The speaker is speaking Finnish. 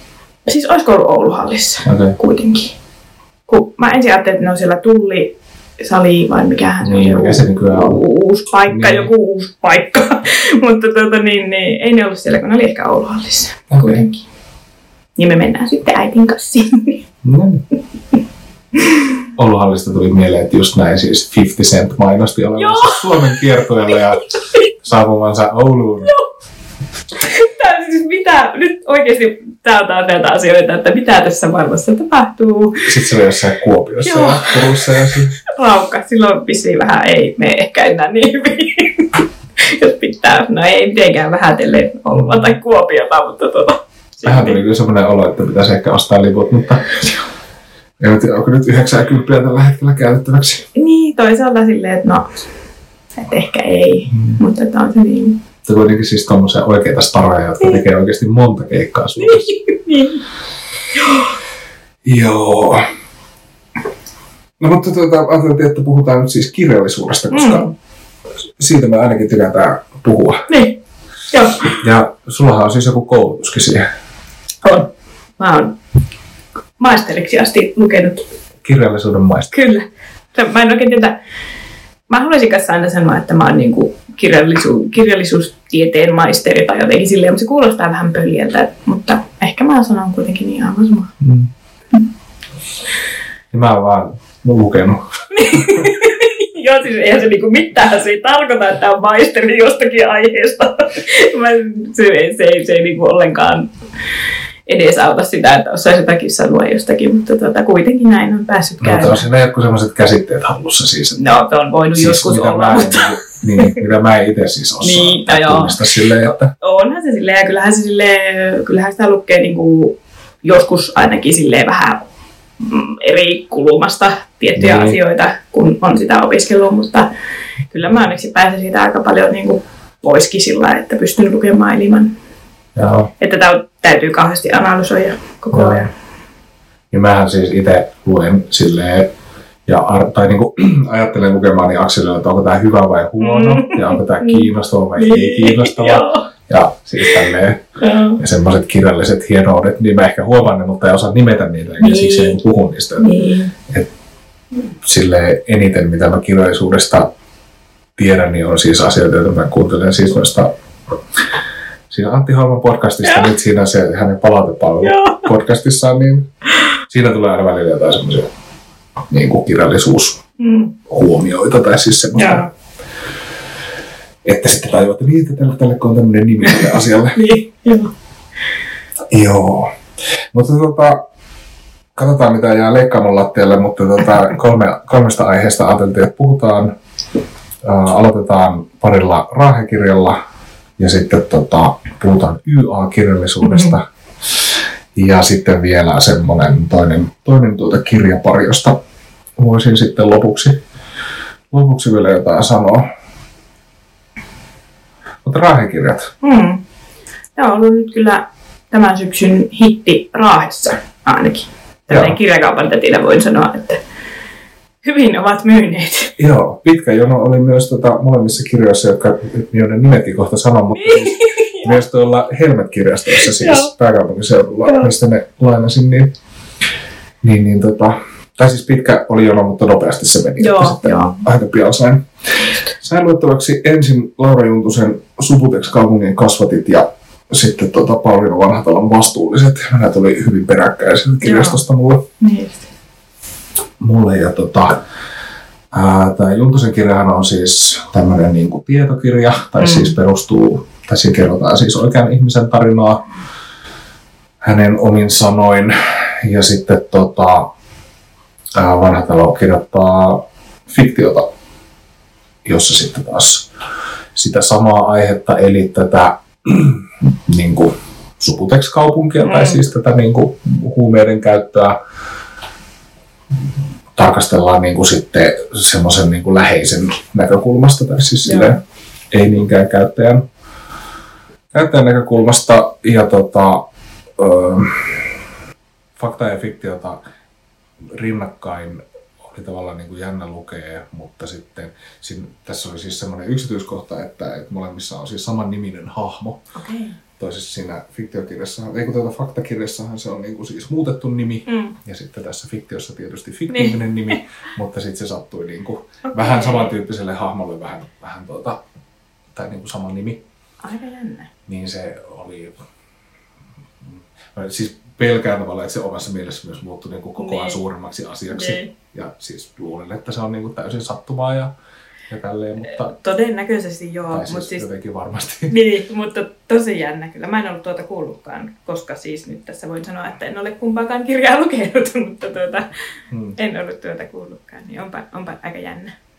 Siis olisiko ollut Ouluhallissa. Okay. kuitenkin? Kun mä ensin ajattelin, että ne on siellä tulli sali vai mikähän se Niin, on. mikä se nykyään on. Uusi paikka, Niin. joku uusi paikka. Mutta tuota, niin, niin, ei ne ollut siellä, kun ne oli ehkä Ouluhallissa Okei. kuitenkin. Niin me mennään sitten äitin kanssa sinne. No niin. Ouluhallista tuli mieleen, että just näin siis 50 Cent mainosti olevansa Suomen kiertueella ja saapuvansa Ouluun. Tää siis mitä, nyt oikeasti täältä on näitä asioita, että mitä tässä maailmassa tapahtuu. Sitten se oli jossain Kuopiossa Joo. ja Turussa ja. Raukka, silloin vissiin vähän ei me ehkä enää niin hyvin. Jos pitää, no ei mitenkään vähätellen Oulua tai Kuopiota, mutta tota. Vähän tuli kyllä semmoinen olo, että pitäisi ehkä ostaa liput, mutta en tiedä, onko nyt 90 tällä hetkellä käytettäväksi. Niin, toisaalta silleen, että no, että ehkä ei, Mm. mutta että on se niin. Mutta kuitenkin siis tommosia oikeita staroja, jotka Niin. tekee oikeasti monta keikkaa Suomessa. niin. Joo. No mutta tuota, ajateltiin, että puhutaan nyt siis kirjallisuudesta, koska Mm. siitä me ainakin tykätään puhua. Niin, joo, Ja sullahan on siis joku koulutuskin siihen. on. Mä oon maisteriksi asti lukenut Kirjallisuuden maista. Kyllä. Se- Mä en oikein tiedä. Mä haluaisin kanssa aina sanoa, että mä oon niinku kirjallisu- kirjallisuustieteen maisteri tai jotenkin silleen, mutta se kuulostaa vähän pöljältä, mutta ehkä mä sanon kuitenkin niin aivan sama. Mm. Ja mä oon vaan lukenut. Joo, siis eihän se niinku mitään, se ei tarkoita, että on maisteri jostakin aiheesta. Mä, se, ei- se, ei, se ei niinku ollenkaan edesauta sitä, että osaisi jotakin sanoa jostakin, mutta tota, kuitenkin näin on päässyt No, on käymään. siinä jotkut sellaiset käsitteet hallussa siis. Että No, on voinut siis joskus mitä olla, mä, mutta... en, niin, mitä mä en itse siis osaa Niin, no tunnista silleen, että Onhan se silleen, ja kyllähän, se silleen, kyllähän sitä lukee niinku, joskus ainakin silleen vähän mm, eri kulmasta tiettyjä Niin. asioita, kun on sitä opiskelua, mutta kyllä mä onneksi pääsen siitä aika paljon niinku poiskin sillä että pystyn lukemaan ilman. joo. Että tää täytyy kauheasti analysoida koko ajan. Ja mähän siis itse luen silleen, ja ar- tai niinku, ajattelen lukemaani akselilla, että onko tämä hyvä vai huono, Mm. ja onko tämä Niin. kiinnostava vai ei kiinnostava. Joo. Ja siis tälleen, ja semmoiset kirjalliset hienoudet, niin mä ehkä huomaan ne, mutta en osaa nimetä niitä, ja Niin. siksi en puhu niistä. Niin. Silleen eniten, mitä mä kirjallisuudesta tiedän, niin on siis asioita, joita mä kuuntelen siis noista siinä Antti Holman podcastista, nyt siinä se hänen palautepalvelu podcastissaan, niin siinä tulee aina välillä jotain semmoisia niin kuin kirjallisuushuomioita Mm. tai siis semmoista, Joo. että sitten tajua, että niin, että tälle, tälle on tämmöinen nimi tälle asialle. Niin. Joo. Joo. Mutta tota, katsotaan mitä jää leikkaamon lattialle, mutta tota, kolme, kolmesta aiheesta ajateltiin, että puhutaan. Ää, aloitetaan parilla raahekirjalla ja sitten tota, puhutaan YA-kirjallisuudesta. Ja sitten vielä semmoinen toinen, toinen tuota kirjapari, josta voisin sitten lopuksi, lopuksi vielä jotain sanoa. Mutta raahekirjat. Mm. Tämä on ollut nyt kyllä tämän syksyn hitti Raahessa ainakin. Tällainen kirjakaupan tätinä voin sanoa, että hyvin ovat myyneet. Joo, pitkä jono oli myös tota, molemmissa kirjoissa, jotka, joiden nimetkin kohta sanon, mutta siis myös tuolla Helmet-kirjastoissa, siis pääkaupunkiseudulla, Joo. mistä ne lainasin, niin, niin, niin tota, tai siis pitkä oli jono, mutta nopeasti se meni. Joo, sitten joo. Aika pian sain. Sain luettavaksi ensin Laura Juntusen Subutex kaupungin kasvatit ja sitten tota Pauliina Vanhatalon vastuulliset. Nämä tuli hyvin peräkkäin sieltä kirjastosta mulle Niin. Mulle. Ja tota, tämä Juntusen kirjahan on siis tämmöinen niin kuin tietokirja, tai Mm. siis perustuu, tai siinä kerrotaan siis oikean ihmisen tarinaa hänen omin sanoin. Ja sitten tota, vanha talo kirjoittaa fiktiota, jossa sitten taas sitä samaa aihetta, eli tätä niin kuin, Subutex-kaupunkia, mm. tai siis tätä niin kuin, huumeiden käyttöä tarkastellaan niin kuin sitten semmoisen niin kuin läheisen näkökulmasta, tai siis silleen, ei niinkään käyttäjän, käyttäjän näkökulmasta. Ja tota, öö, fakta ja fiktiota rinnakkain oli tavallaan niin kuin jännä lukea, mutta sitten siinä, tässä oli siis semmoinen yksityiskohta, että, että molemmissa on siis saman niminen hahmo. Okei. Toisessa siinä fiktiokirjassahan, ei kun tuota faktakirjassahan se on niin kuin siis muutettu nimi, Mm. ja sitten tässä fiktiossa tietysti fiktiivinen Niin. nimi, mutta sitten se sattui niin kuin Okei. vähän samantyyppiselle hahmolle, vähän, vähän tuota, tai niin kuin sama nimi, Aika jännä. niin se oli... Siis pelkään tavallaan, että se omassa mielessä myös muuttui niin kuin koko ajan Niin. suuremmaksi asiaksi. Niin. Ja siis luulen, että se on niin kuin täysin sattumaa ja, ja tälleen, mutta Todennäköisesti joo, tai mutta siis, siis jotenkin varmasti. Niin, mutta tosi jännä kyllä. Mä en ollut tuota kuullutkaan, koska siis nyt tässä voin sanoa, että en ole kumpaakaan kirjaa lukenut, mutta tuota, Hmm. en ollut tuota kuullutkaan, niin onpa, onpa aika jännä.